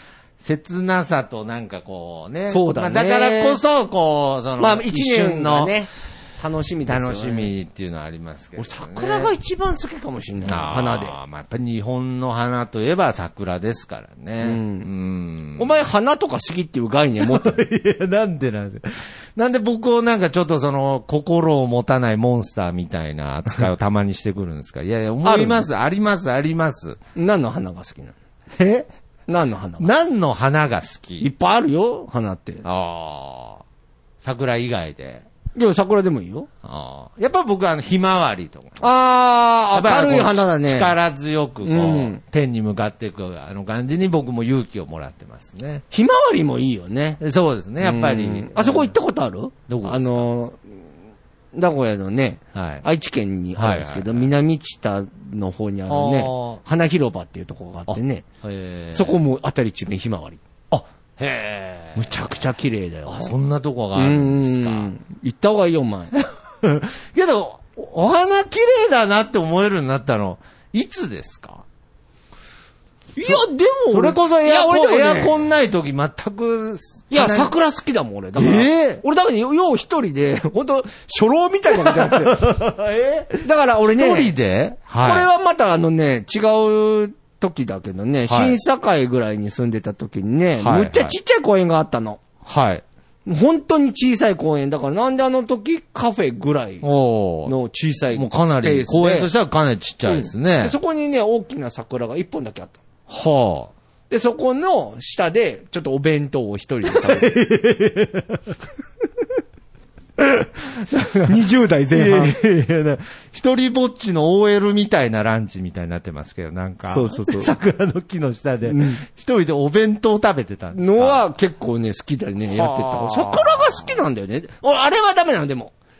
切なさとなんかこうね。そうだねまあだからこそ、こう、その、まあ、一年の一瞬ね、楽しみですよね。楽し。みっていうのはありますけど、俺、ね。桜が一番好きかもしれない。あー花で。まあやっぱり日本の花といえば桜ですからね。うんうんお前、花とか好きっていう概念持 ってる。いや、なんでなんですか。なんで僕をなんかちょっとその、心を持たないモンスターみたいな扱いをたまにしてくるんですかいやいや、思います、あります、あります。何の花が好きなのえ何の花が何の花が好いっきぱいあるよ、花って。ああ。桜以外で。でも桜でもいいよ。ああ。やっぱ僕はあの、ひまわりとか。あー、明るい花だね。力強くこう、うん天に向かっていくあの感じに僕も勇気をもらってますね。ひまわりもいいよね。そうですね、やっぱうりん。あそこ行ったことあるどこですかあの、名古屋のね、はい。愛知県にあるんですけど、はいは南知多の方にあるあねー、花広場っていうところがあってね、へえそこもあたり一面ひまわり。あ、へえむ。ちゃくちゃ綺麗だよ。あ、そんなとこがあるんですうか。ん行った方がいいよ、お 前。けど、おお花綺麗だなって思えるようになったの、いつですかいや、でも、それこそいエや、アコ俺ン、でもねエアコンない時全く。いや、桜好きだもん、俺。だから。ええ俺、だから、よう一人で、本当初老みたいなことや って。だから、俺ね、一人でこれははまた、あのね、違う時だけどね、はい審査会ぐらいに住んでた時にね、はいむっちゃちっちゃい公園があったの。い。はい。本当に小さい公園。だから、なんであの時カフェぐらいのおー小さいもうかスなペーり、スで公園としてはかなりちっちゃいですうんね。そこにね、大きな桜が一本だけあった。はで、そこの下で、ちょっとお弁当を一人で食べる。20代あ。いやいやいやな一人ぼっちの OL みたいなランチみたいになってますけど、なんか。そうそうそう 桜の木の下でん、一人でお弁当食べてたんですかのは結構ね、好きだね、やってはた。あ桜が好きなんだよね。俺、あれはダメなの、でも。